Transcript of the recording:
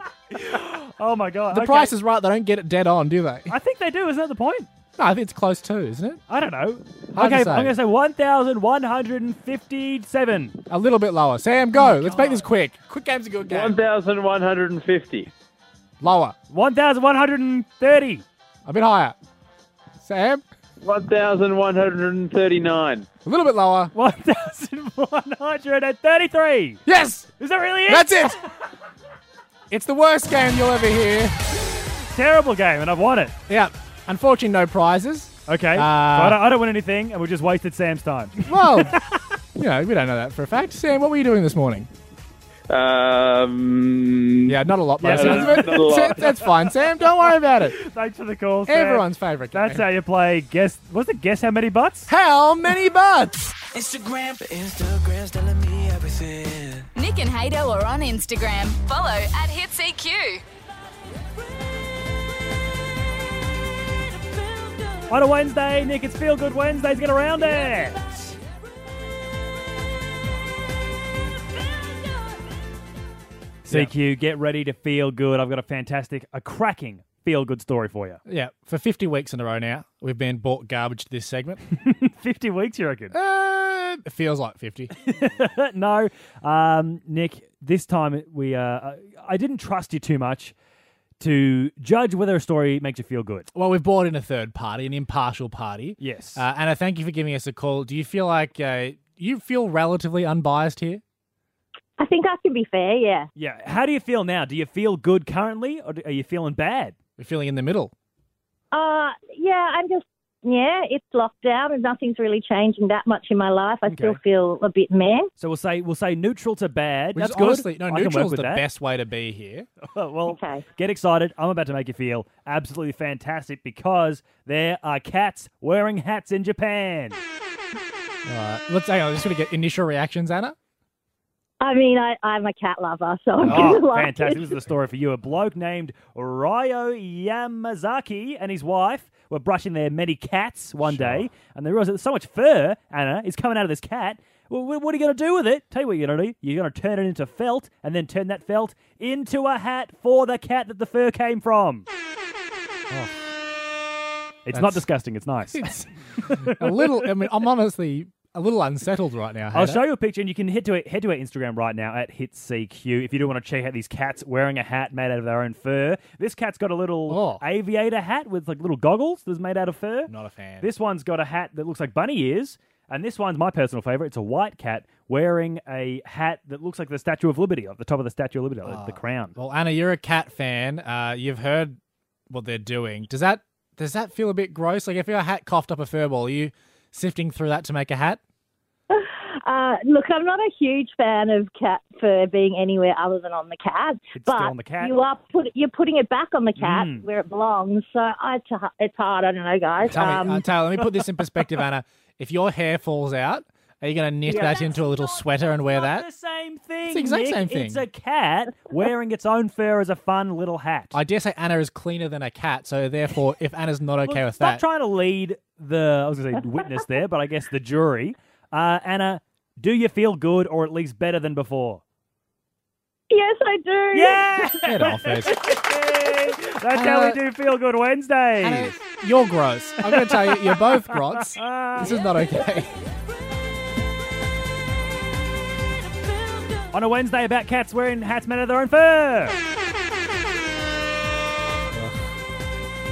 Oh my god. The okay. price is right. They don't get it dead on, do they? I think they do, isn't that the point? No, I think it's close too, isn't it? I don't know. Hard to okay, say. I'm gonna say one thousand one hundred and fifty seven. A little bit lower. Sam, go. Let's make this quick. Quick game's a good game. One thousand one hundred and fifty. Lower. One thousand one hundred and thirty. A bit higher. Sam, One thousand one hundred and thirty-nine. a little bit lower. One thousand one hundred and thirty three. Yes! Is that really it? That's it! It's the worst game you'll ever hear. terrible game and I've won it. Yeah. Unfortunately, no prizes. Okay. so I, don't, I don't win anything and we just wasted Sam's time. Well, you know, we don't know that for a fact. Sam, what were you doing this morning? Um, Yeah, not a lot, by Yeah, the sounds of it. not a lot. Sam- That's fine, Sam. Don't worry about it. Thanks for the call, Sam. Everyone's favourite game. That's how you play guess was it guess how many butts? How many butts? Instagram, Instagram's telling me everything. Nick and Hato are on Instagram. Follow at HitsEQ. On a Wednesday, Nick, it's Feel Good Wednesdays. Get around there. CQ, get ready to feel good. I've got a fantastic, a cracking feel good story for you. Yeah, for 50 weeks in a row now, we've been bought garbage to this segment. 50 weeks, you reckon? Uh, it feels like 50. Uh, no, um, Nick, this time we, uh, I didn't trust you too much to judge whether a story makes you feel good. well, we've brought in a third party, an impartial party. Yes. Uh, Anna, thank you for giving us a call. Do you feel like uh, you feel relatively unbiased here? I think I can be fair, yeah. yeah. How do you feel now? Do you feel good currently or do- are you feeling bad? We're feeling in the middle. Uh, yeah, I'm just, yeah, it's lockdown and nothing's really changing that much in my life. I still Okay. feel a bit meh. So we'll say we'll say neutral to bad. Which That's is good. honestly, no, I can work neutral's with the that. best way to be here. well, Okay. get excited. I'm about to make you feel absolutely fantastic because there are cats wearing hats in Japan. All right, Uh, let's hang on. I just want to get initial reactions, Anna. I mean, I, I'm a cat lover, so I'm going to Oh, like fantastic. This is it. the story for you. A bloke named Ryo Yamazaki and his wife were brushing their many cats one day, and they realized that there's so much fur, Anna, is coming out of this cat. Well, wh- what are you going to do with it? Tell you what you're going to do. You're going to turn it into felt, and then turn that felt into a hat for the cat that the fur came from. Oh. It's not That's- disgusting. It's nice. It's a little. I mean, I'm honestly a little unsettled right now. I'll Hader. show you a picture, and you can head to it, head to our Instagram right now at hitcq if you do want to check out these cats wearing a hat made out of their own fur. This cat's got a little Oh. aviator hat with like little goggles that's made out of fur. Not a fan. This one's got a hat that looks like bunny ears, and this one's my personal favorite. It's a white cat wearing a hat that looks like the Statue of Liberty, like the top of the Statue of Liberty, like the crown. Ah. Well, Anna, you're a cat fan. Uh, you've heard what they're doing. Does that does that feel a bit gross? Like if your hat coughed up a fur ball, are you sifting through that to make a hat? Uh, look, I'm not a huge fan of cat fur being anywhere other than on the cat. It's but still on the cat. You are put, you're putting it back on the cat Mm. where it belongs. So I, it's hard. I don't know, guys. Um, Tell me, uh, Taylor, let me put this in perspective, Anna. If your hair falls out, are you going to knit that into a little sweater and wear that? The same thing. the exact Nick. same thing. It's a cat wearing its own fur as a fun little hat. I dare say Anna is cleaner than a cat, so therefore, if Anna's not Look, okay with stop that, trying to lead the. I was going to say witness there, but I guess the jury. Uh, Anna, do you feel good or at least better than before? yes, I do. Yeah. get off it. That's how we do Anna- feel good Wednesday. Anna, you're gross. I'm going to tell you, you're both grots. Ah. This is not okay. on a Wednesday about cats wearing hats made out of their own fur.